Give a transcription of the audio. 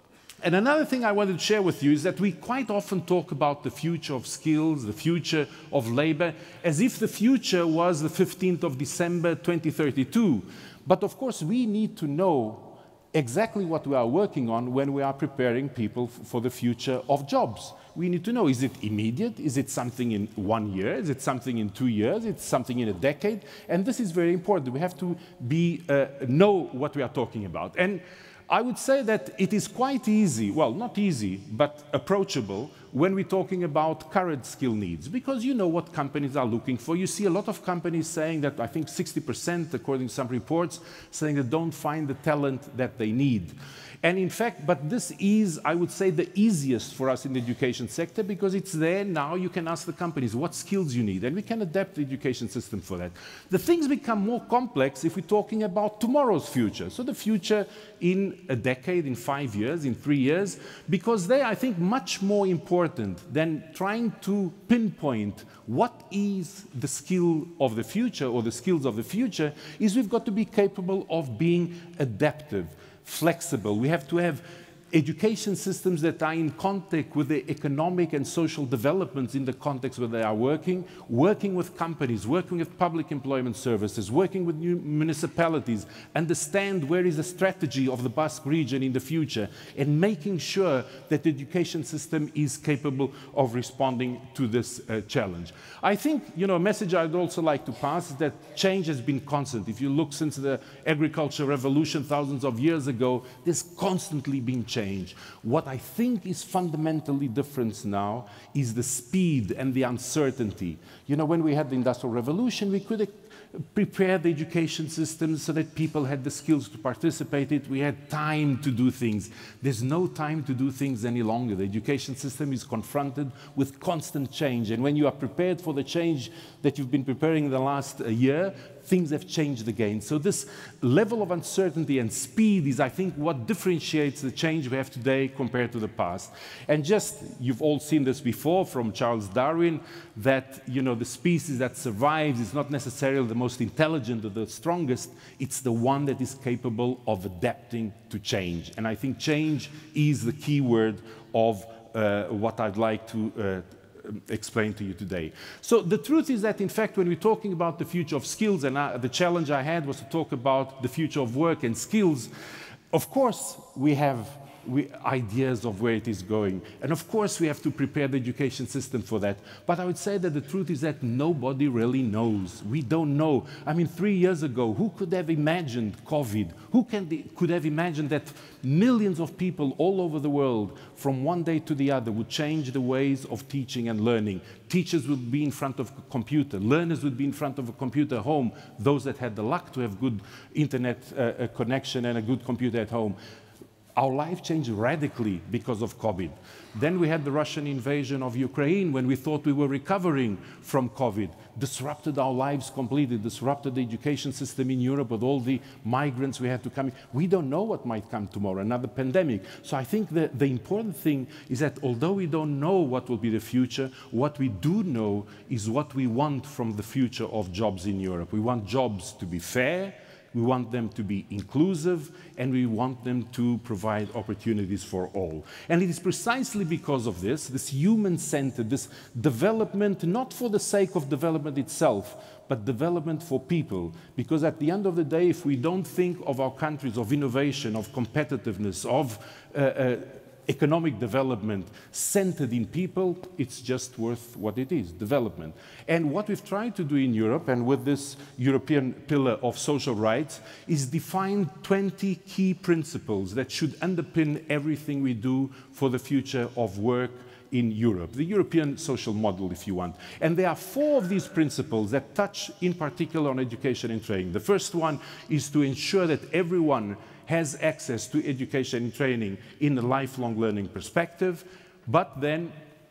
and another thing I wanted to share with you is that we quite often talk about the future of skills, the future of labor, as if the future was the 15th of December 2032. But of course, we need to know exactly what we are working on when we are preparing people for the future of jobs we need to know, is it immediate? Is it something in one year? Is it something in two years? Is it something in a decade? And this is very important. We have to be, uh, know what we are talking about. And I would say that it is quite easy, well, not easy, but approachable when we're talking about current skill needs, because you know what companies are looking for. You see a lot of companies saying that, I think 60%, according to some reports, saying they don't find the talent that they need. And in fact, but this is, I would say, the easiest for us in the education sector because it's there now. You can ask the companies what skills you need, and we can adapt the education system for that. The things become more complex if we're talking about tomorrow's future. So the future in a decade, in five years, in three years, because they, I think, much more important than trying to pinpoint what is the skill of the future or the skills of the future, is we've got to be capable of being adaptive flexible. We have to have education systems that are in contact with the economic and social developments in the context where they are working, working with companies, working with public employment services, working with new municipalities, understand where is the strategy of the Basque region in the future, and making sure that the education system is capable of responding to this uh, challenge. I think, you know, a message I'd also like to pass is that change has been constant. If you look since the agricultural revolution thousands of years ago, there's constantly been change change. What I think is fundamentally different now is the speed and the uncertainty. You know, when we had the Industrial Revolution, we could prepare the education system so that people had the skills to participate it. We had time to do things. There's no time to do things any longer. The education system is confronted with constant change. And when you are prepared for the change that you've been preparing in the last uh, year, things have changed again. So this level of uncertainty and speed is, I think, what differentiates the change we have today compared to the past. And just, you've all seen this before from Charles Darwin, that, you know, the species that survives is not necessarily the most intelligent or the strongest, it's the one that is capable of adapting to change. And I think change is the key word of uh, what I'd like to uh, Uh, explain to you today. So the truth is that, in fact, when we're talking about the future of skills, and I, the challenge I had was to talk about the future of work and skills, of course, we have we, ideas of where it is going. And of course, we have to prepare the education system for that. But I would say that the truth is that nobody really knows. We don't know. I mean, three years ago, who could have imagined COVID? Who can, could have imagined that millions of people all over the world, from one day to the other, would change the ways of teaching and learning? Teachers would be in front of a computer, learners would be in front of a computer home, those that had the luck to have good internet uh, connection and a good computer at home our life changed radically because of COVID. Then we had the Russian invasion of Ukraine when we thought we were recovering from COVID, disrupted our lives completely, disrupted the education system in Europe with all the migrants we had to come in. We don't know what might come tomorrow, another pandemic. So I think that the important thing is that although we don't know what will be the future, what we do know is what we want from the future of jobs in Europe. We want jobs to be fair, we want them to be inclusive, and we want them to provide opportunities for all. And it is precisely because of this, this human-centered, this development, not for the sake of development itself, but development for people. Because at the end of the day, if we don't think of our countries of innovation, of competitiveness, of uh, uh, economic development centered in people, it's just worth what it is, development. And what we've tried to do in Europe, and with this European pillar of social rights, is define 20 key principles that should underpin everything we do for the future of work, in Europe, the European social model, if you want. And there are four of these principles that touch in particular on education and training. The first one is to ensure that everyone has access to education and training in a lifelong learning perspective, but then